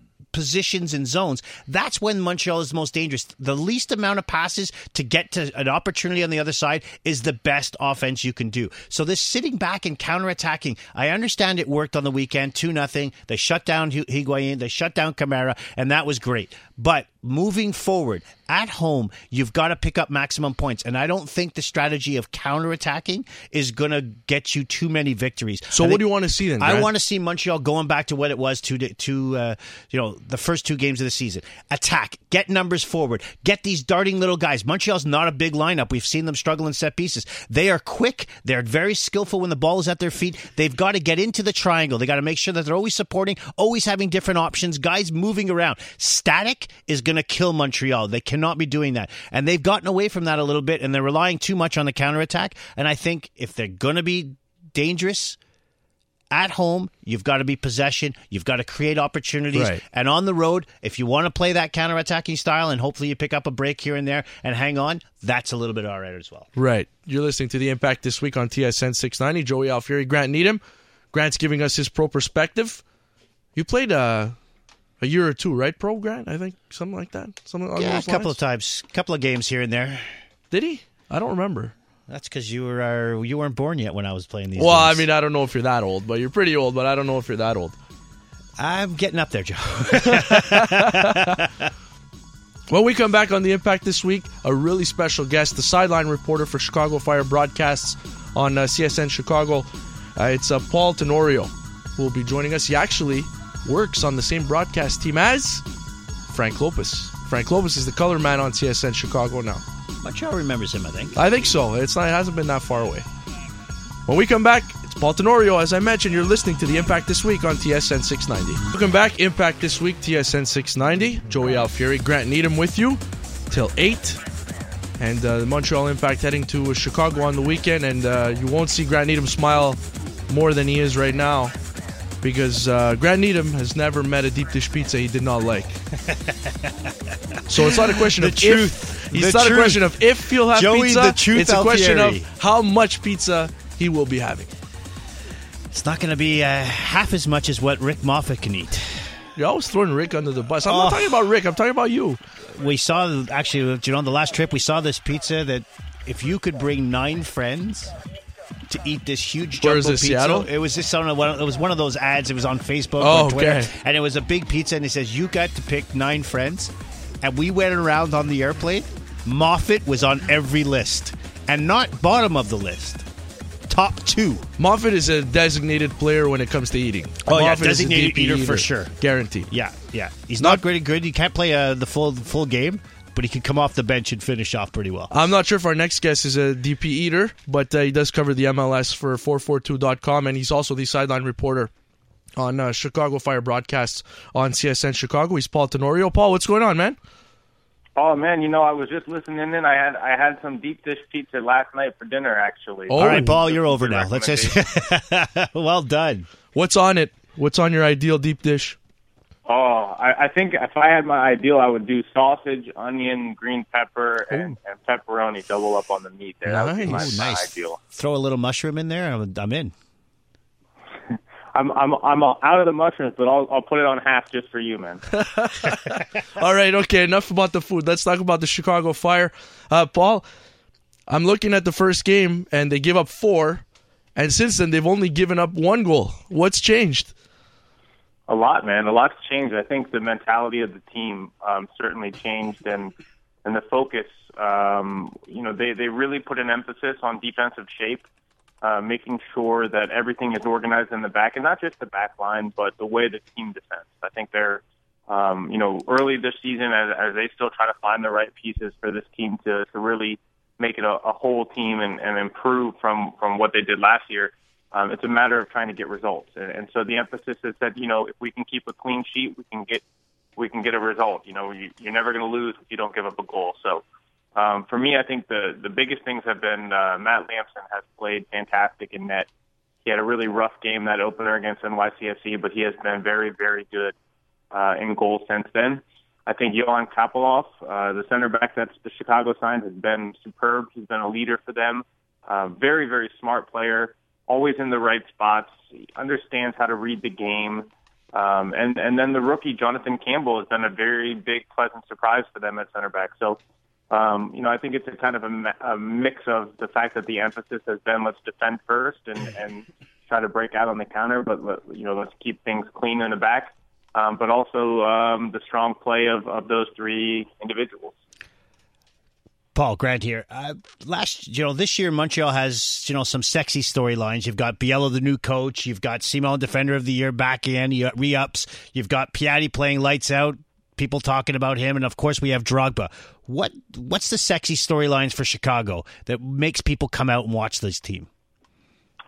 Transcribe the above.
positions and zones, that's when Montreal is most dangerous. The least amount of passes to get to an opportunity on the other side is the best offense you can do. So this sitting back and counterattacking, I understand it worked on the weekend, 2 nothing. They shut down Higuain, they shut down Kamara, and that was great. But moving forward, at home, you've got to pick up maximum points. And I don't think the strategy of counterattacking is going to get you too many victories. So, I what do you want to see then? I want to see Montreal going back to what it was to to uh, you know the first two games of the season. Attack, get numbers forward, get these darting little guys. Montreal's not a big lineup. We've seen them struggle in set pieces. They are quick. They're very skillful when the ball is at their feet. They've got to get into the triangle. They got to make sure that they're always supporting, always having different options. Guys moving around. Static is going to kill Montreal. They cannot be doing that, and they've gotten away from that a little bit, and they're relying too much on the counterattack. And I think if they're going to be dangerous at home, you've got to be possession. You've got to create opportunities. Right. And on the road, if you want to play that counterattacking style and hopefully you pick up a break here and there and hang on, that's a little bit all right as well. Right. You're listening to the Impact this week on TSN 690. Joey Alfieri, Grant Needham. Grant's giving us his pro perspective. You played uh, a year or two, right, pro Grant? I think something like that. Something along Yeah, a couple lines? of times, a couple of games here and there. Did he? I don't remember. That's because you were uh, you weren't born yet when I was playing these. Well, I mean, I don't know if you're that old, but you're pretty old. But I don't know if you're that old. I'm getting up there, Joe. When we come back on the Impact this week, a really special guest, the sideline reporter for Chicago Fire broadcasts on uh, CSN Chicago. Uh, it's uh, Paul Tenorio who will be joining us. He actually works on the same broadcast team as Frank Klopas. Frank Klopas is the color man on CSN Chicago now. Montreal remembers him, I think. I think so. It's not, it hasn't been that far away. When we come back, it's Paul Tenorio. As I mentioned, you're listening to the Impact This Week on TSN 690. Welcome back, Impact This Week, TSN 690. Joey Alfieri, Grant Needham with you till 8. And uh, the Montreal Impact heading to Chicago on the weekend. And uh, you won't see Grant Needham smile more than he is right now because uh, Grant Needham has never met a deep dish pizza he did not like. so it's not a question The of truth. If, it's The not a truth. question of if he'll have Joey, pizza. the truth, it's a question of how much pizza he will be having. It's not going to be uh, half as much as what Rick Moffat can eat. You're always throwing Rick under the bus. I'm Oh. not talking about Rick. I'm talking about you. we saw actually you know on the last trip we saw this pizza that if you could bring nine friends to eat this huge Where jumbo is this, pizza Seattle? it was just on a, one- it was one of those ads it was on Facebook Oh, or Twitter okay. and it was a big pizza and it says you got to pick nine friends and we went around on the airplane Moffat was on every list and not bottom of the list top two Moffat is a designated player when it comes to eating. Oh, yeah, Moffat is a designated DP eater for sure. Guaranteed. yeah yeah he's Not- not, great good he can't play uh, the full full game but he can come off the bench and finish off pretty well I'm not sure if our next guest is a DP eater, but uh, he does cover the MLS for 442.com, and he's also the sideline reporter on uh, Chicago Fire broadcasts on CSN Chicago. He's Paul Tenorio. Paul, what's going on, man? Oh man, you know I was just listening in. I had I had some deep dish pizza last night for dinner. Actually, Oh. All right, Paul, you're over now. Let's just well done. What's on it? What's on your ideal deep dish? Oh, I, I think if I had my ideal, I would do sausage, onion, green pepper, and, and pepperoni. Double up on the meat. There, that would be my, Nice. my Nice. ideal. Throw a little mushroom in there, and I'm, I'm in. I'm I'm I'm out of the mushrooms, but I'll I'll put it on half just for you, man. All right, okay, enough about the food. Let's talk about the Chicago Fire. Uh, Paul, I'm looking at the first game, and they give up four, and since then they've only given up one goal. What's changed? A lot, man. A lot's changed. I think the mentality of the team um, certainly changed, and and the focus. Um, you know, they they really put an emphasis on defensive shape, uh, making sure that everything is organized in the back, and not just the back line, but the way the team defends. I think they're, um, you know, early this season as, as they still try to find the right pieces for this team to to really make it a, a whole team and, and improve from from what they did last year. Um, it's a matter of trying to get results, and, and so the emphasis is that you know if we can keep a clean sheet, we can get we can get a result. You know, you, you're never going to lose if you don't give up a goal. So um, for me, I think the the biggest things have been uh, Matt Lampson has played fantastic in net. He had a really rough game that opener against NYCFC, but he has been very very good uh, in goal since then. I think Johan Kappelhof, uh, the center back that the Chicago signed, has been superb. He's been a leader for them. Uh, very, very smart player, always in the right spots. Understands how to read the game. Um, and and then the rookie Jonathan Campbell has been a very big pleasant surprise for them at center back. So, um, you know, I think it's a kind of a, a mix of the fact that the emphasis has been let's defend first and and try to break out on the counter, but you know let's keep things clean in the back. Um, but also um, the strong play of, of those three individuals. Paul Grant here. Uh, last, you know, this year Montreal has you know some sexy storylines. You've got Biello, the new coach. You've got Ciman, Defender of the Year, back in. You got re-ups. You've got Piatti playing lights out. People talking about him, and of course we have Drogba. What what's the sexy storylines for Chicago that makes people come out and watch this team?